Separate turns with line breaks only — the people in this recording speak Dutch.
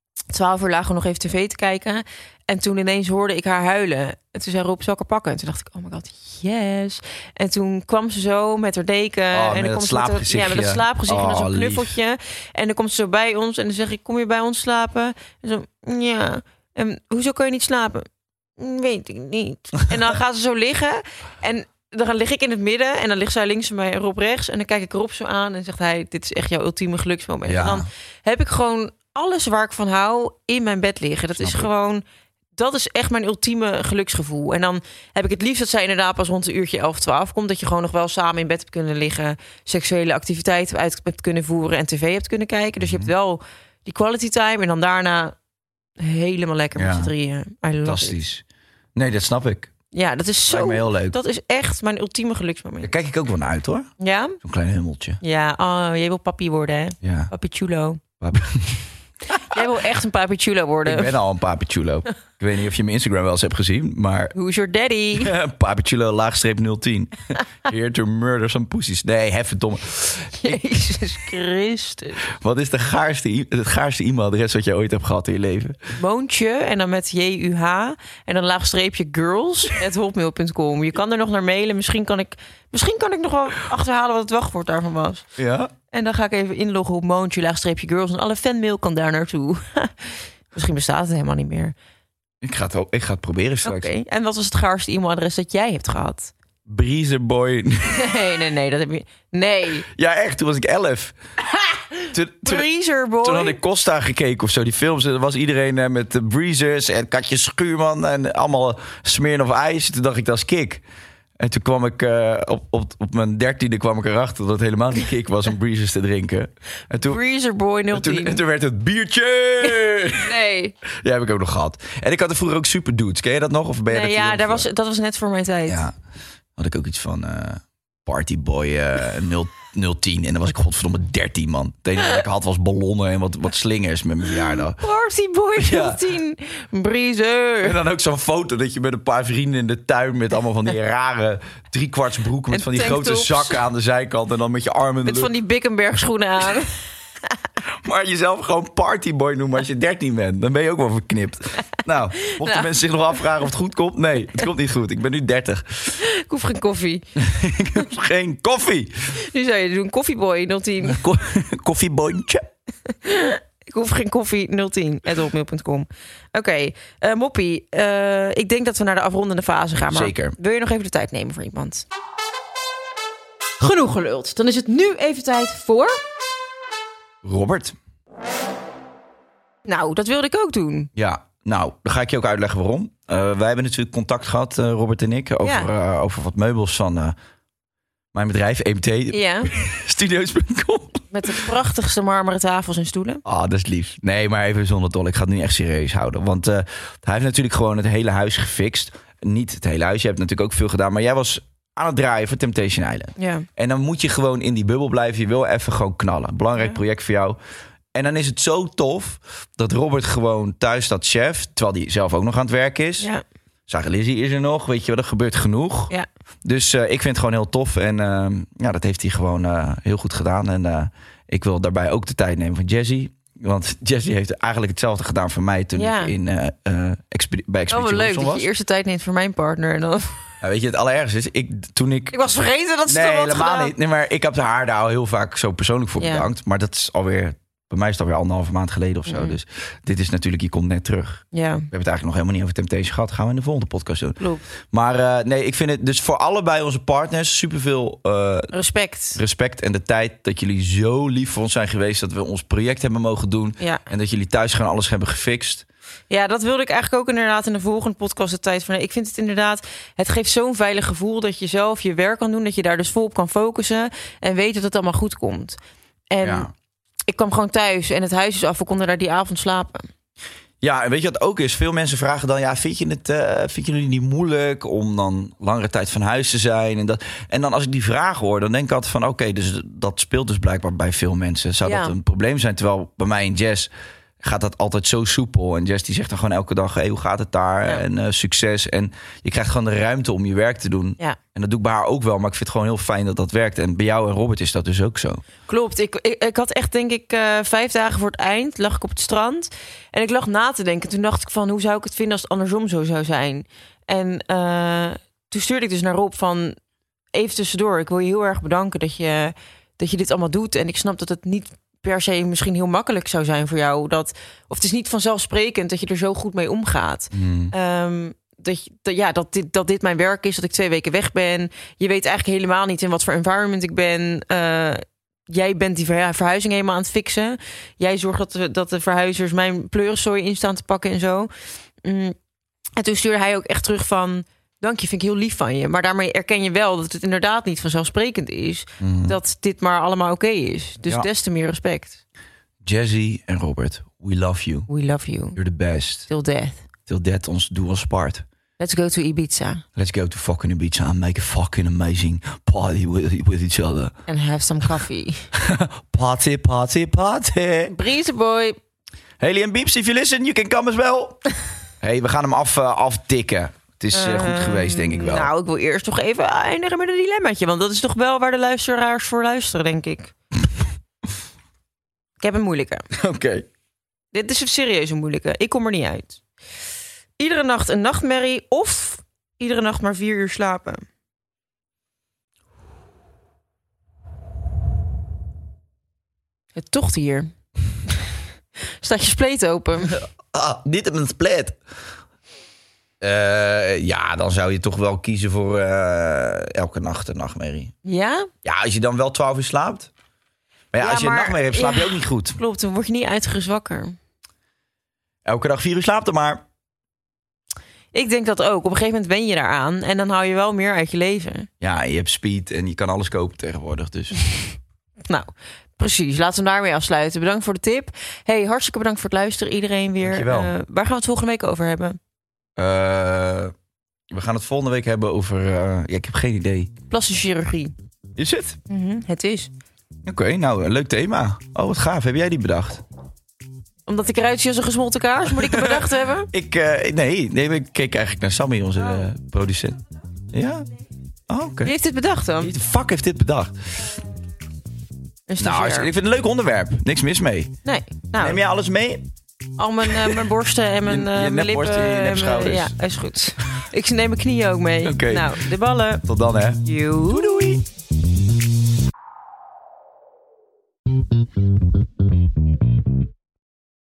12 uur lagen we nog even tv te kijken. En toen ineens hoorde ik haar huilen. En toen zei Rob, zal ik haar pakken? En toen dacht ik, oh my god, yes. En toen kwam ze zo met haar deken.
Oh,
en
met
dan
dat
komt ze met haar-
slaapgezichtje.
Ja, met dat slaapgezichtje en dan
Oh,
zo'n
lief.
knuffeltje. En dan komt ze zo bij ons en dan zeg ik, kom je bij ons slapen? En zo, ja. En Ehm, hoezo kan je niet slapen? Mm, Weet ik niet. En dan gaan ze zo liggen. En dan lig ik in het midden. En dan ligt zij links van mij en Rob rechts. En dan kijk ik Rob zo aan en zegt hij... dit is echt jouw ultieme geluksmoment.
Ja.
En dan heb ik gewoon alles waar ik van hou in mijn bed liggen. Dat is gewoon... Dat is echt mijn ultieme geluksgevoel. En dan heb ik het liefst dat zij inderdaad pas rond een uurtje 11, 12 komt. Dat je gewoon nog wel samen in bed hebt kunnen liggen. Seksuele activiteiten uit hebt kunnen voeren. En tv hebt kunnen kijken. Dus je hebt wel die quality time. En dan daarna helemaal lekker met
Ja.
z'n drieën. I love it.
Fantastisch. Nee, dat snap ik.
Ja, dat is
Lijkt
zo.
me heel leuk.
Dat is echt mijn ultieme
Daar
geluksmoment.
kijk ik ook wel naar uit hoor.
Ja?
Zo'n klein hummeltje.
Ja, oh, jij wil papi worden, hè?
Ja.
Papi chulo.
Pap-
Jij wil echt een papi chulo
Ik
worden.
ben al een papichulo. ik weet niet of je mijn Instagram wel eens hebt gezien, maar
Who's your daddy?
papichulo laagstreep 010. Here to murder some pussies. Nee, hefverdomme.
Jezus Christus.
Wat is de gaarste, e- het gaarste e-mailadres wat jij ooit hebt gehad in je leven?
Moontje en dan met J-U-H en dan laagstreepje girls at hotmail.com. Je kan er nog naar mailen. Misschien kan ik, misschien kan ik nog wel achterhalen wat het wachtwoord daarvan was.
Ja?
En dan ga ik even inloggen op Moontje laagstreepje girls en alle fanmail kan daar naartoe. misschien bestaat het helemaal niet meer.
Ik ga het, wel- ik ga het proberen
Oké.
straks.
En wat was het gaarste e-mailadres dat jij hebt gehad?
Breezerboy.
Nee, nee, nee, dat heb je. Nee.
ja, echt, toen was ik 11. Toen, toen,
Breezerboy.
Toen had ik Costa gekeken of zo, die films. En dan was iedereen eh, met de Breezers en Katje Schuurman en allemaal smeren of ijs. Toen dacht ik, dat is kick. En toen kwam ik eh, op, op, op mijn dertiende kwam ik erachter dat het helemaal niet kick was om Breezers te drinken. En toen,
Breezerboy
en toen,
010.
en toen werd het biertje!
Nee.
ja, heb ik ook nog gehad. En ik had er vroeger ook super dudes. Ken je dat nog? Of ben je
nee
dat
ja, daar was, dat was net voor mijn tijd.
Ja, had ik ook iets van eh Partyboy eh 0 010. En dan was ik godverdomme 13, man. Het enige wat ik had was ballonnen en wat, wat slingers met mijn verjaardag.
Partyboy
Ja.
010. Breezer.
En dan ook zo'n foto dat je met een paar vrienden in de tuin... met allemaal van die rare driekwarts broeken... met
En
van die grote
tanktops.
zakken aan de zijkant... en dan met je armen in de
Met van
lucht.
die Bickenberg schoenen aan.
Maar jezelf gewoon partyboy noemen als je 13 bent. Dan ben je ook wel verknipt. Nou, mochten mensen zich nog afvragen of het goed komt... nee, het komt niet goed. Ik ben nu 30.
ik hoef geen koffie.
Ik heb geen koffie.
Nu zou je doen Koffieboy 010.
Ko koffieboontje.
Ik hoef geen koffie 010. At hotmail.com. Oké, eh, Moppie. eh, ik denk dat we naar de afrondende fase gaan. Maar
Zeker.
Wil je nog even de tijd nemen voor iemand? Genoeg geluld. Dan is het nu even tijd voor...
Robert.
Nou, dat wilde ik ook doen.
Ja, nou, dan ga ik je ook uitleggen waarom. Eh, wij hebben natuurlijk contact gehad, eh, Robert en ik, over, eh, over wat meubels van eh, mijn bedrijf, E EMT,
Ja,
studios.com.
met de prachtigste marmeren tafels en stoelen.
Ah, dat is lief. Nee, maar even zonder dol. Ik ga het nu echt serieus houden. Want eh, hij heeft natuurlijk gewoon het hele huis gefixt. Niet het hele huis, je hebt natuurlijk ook veel gedaan. Maar jij was aan het draaien voor Temptation Island.
Ja.
En dan moet je gewoon in die bubbel blijven. Je wil even gewoon knallen. Belangrijk project voor jou. En dan is het zo tof dat Robert gewoon thuis dat chef... terwijl hij zelf ook nog aan het werk is.
Ja,
Zagen Lizzie is er nog. Weet je wel, er gebeurt genoeg.
ja.
Dus eh, ik vind het gewoon heel tof. En ehm, eh, ja, dat heeft hij gewoon eh, heel goed gedaan. En eh, ik wil daarbij ook de tijd nemen van Jazzy. Want Jessie heeft eigenlijk hetzelfde gedaan voor mij toen
Ja.
ik in, eh, eh, Expedi- bij
Oh, wat
Expeditie
leuk
Robinson
dat je
was.
eerste tijd neemt voor mijn partner. En dan...
Ja, weet je, het allerergste is, ik, toen ik...
Ik was vergeten dat ze
nee,
dat had
helemaal
gedaan.
niet. Nee, maar ik heb de haar daar al heel vaak zo persoonlijk voor
Ja.
bedankt. Maar dat is alweer... Bij mij is het alweer anderhalve maand geleden of zo.
Mm.
Dus dit is natuurlijk, je komt net terug.
Ja,
We hebben het eigenlijk nog helemaal niet over Temptation gehad. Gaan we in de volgende podcast doen.
klopt.
Maar eh, nee, ik vind het dus voor allebei onze partners superveel eh
Respect.
respect en de tijd dat jullie zo lief voor ons zijn geweest. Dat we ons project hebben mogen doen.
Ja.
En dat jullie thuis gewoon alles hebben gefixt.
ja, dat wilde ik eigenlijk ook inderdaad in de volgende podcast de tijd van. nee, Ik vind het inderdaad, het geeft zo'n veilig gevoel dat je zelf je werk kan doen. Dat je daar dus vol op kan focussen en weet dat het allemaal goed komt. En
Ja.
ik kwam gewoon thuis en het huis is af. We konden daar die avond slapen.
Ja, en weet je wat ook is? Veel mensen vragen dan, ja, vind je het, eh, vind je het niet moeilijk om dan langere tijd van huis te zijn? En, dat, en dan als ik die vraag hoor, dan denk ik altijd van, oké, dus dat speelt dus blijkbaar bij veel mensen. Zou
Ja.
dat een probleem zijn? Terwijl bij mij in jazz gaat dat altijd zo soepel. En jazz die zegt dan gewoon elke dag, hey, hoe gaat het daar?
Ja.
En eh, succes. En je krijgt gewoon de ruimte om je werk te doen.
Ja.
En dat doe ik bij haar ook wel, maar ik vind het gewoon heel fijn dat dat werkt. En bij jou en Robert is dat dus ook
Eh.
zo.
Klopt. Ik, ik, ik had echt, denk ik, eh, vijf dagen voor het eind lag ik op het strand. En ik lag na te denken. Toen dacht ik van, hoe zou ik het vinden als het andersom zo zou zijn? En eh, toen stuurde ik dus naar Rob van, even tussendoor. Ik wil je heel erg bedanken dat je, dat je dit allemaal doet. En ik snap dat het niet per se misschien heel makkelijk zou zijn voor jou. Dat, of het is niet vanzelfsprekend dat je er zo goed mee omgaat.
Hmm.
Ehm, dat, je- dat, ja, dat, dit, dat dit mijn werk is, dat ik twee weken weg ben. Je weet eigenlijk helemaal niet in wat voor environment ik ben. Eh, jij bent die verhu- verhuizing helemaal aan het fixen. Jij zorgt dat de, dat de verhuizers mijn pleurensooi in staan te pakken en zo. Mm. En toen stuurde hij ook echt terug van... Dank je, vind ik heel lief van je. Maar daarmee erken je wel dat het inderdaad niet vanzelfsprekend is... dat dit maar allemaal oké is. Dus
Ja.
des te meer respect.
Jazzy en Robert, we love you.
We love you.
You're the best.
Till death.
Till death ons doe ons part.
Let's go to Ibiza
Let's go to fucking Ibiza and make a fucking amazing party with, with each other.
and have some coffee.
Party, party, party.
Breeze boy.
Haley en Beeps, if you listen, you can come as well. hey, we gaan hem af, eh, aftikken. Het is eh, goed geweest, denk ik wel.
Ehm, Nou, ik wil eerst toch even eindigen met een dilemmaatje. Want dat is toch wel waar de luisteraars voor luisteren, denk ik. ik heb een moeilijke.
Oké.
Dit is een serieuze moeilijke. Ik kom er niet uit. Iedere nacht een nachtmerrie of iedere nacht maar vier uur slapen. Het tocht hier. Staat je spleet open?
Ah, niet in mijn split. Eh, ja, dan zou je toch wel kiezen voor eh, elke nacht een nachtmerrie.
Ja?
Ja, als je dan wel 12 uur slaapt. Maar ja,
Ja,
als je een
maar-
nachtmerrie hebt, slaap je
ja.
ook niet goed.
Klopt, dan word je niet uitgerust wakker.
Elke dag vier uur slaapt er maar.
Ik denk dat ook. Op een gegeven moment ben je daaraan en dan hou je wel meer uit je leven.
Ja, je hebt speed en je kan alles kopen tegenwoordig. Dus
Nou, precies. Laten we hem daarmee afsluiten. Bedankt voor de tip. Hey, hartstikke bedankt voor het luisteren, iedereen weer.
Dankjewel.
Eh, waar gaan we het volgende week over hebben?
eh, we gaan het volgende week hebben over. eh, ja, ik heb geen idee.
Plastische chirurgie.
Is het?
Het is.
Oké, nou, een leuk thema. Oh, wat gaaf. Heb jij die bedacht?
Omdat ik eruit zie als een gesmolten kaars, moet ik het bedacht hebben?
Ik, eh, nee, nee, ik keek eigenlijk naar Sammy, onze eh, producent. Ja? Oh, oké.
Wie heeft dit bedacht dan?
Wie de fuck heeft dit bedacht?
Een
Nou,
stagiair.
hartstikke- ik vind het een leuk onderwerp. Niks mis mee.
Nee.
Neem
Nou,
jij alles mee?
al mijn, eh, mijn borsten en mijn,
Je-
eh,
je
mijn lippen.
nepborsten en je
en mijn-
nepschouders.
Ja, is goed. ik neem mijn knieën ook mee.
Oké.
Nou, de ballen.
Tot dan, hè.
Doei doei.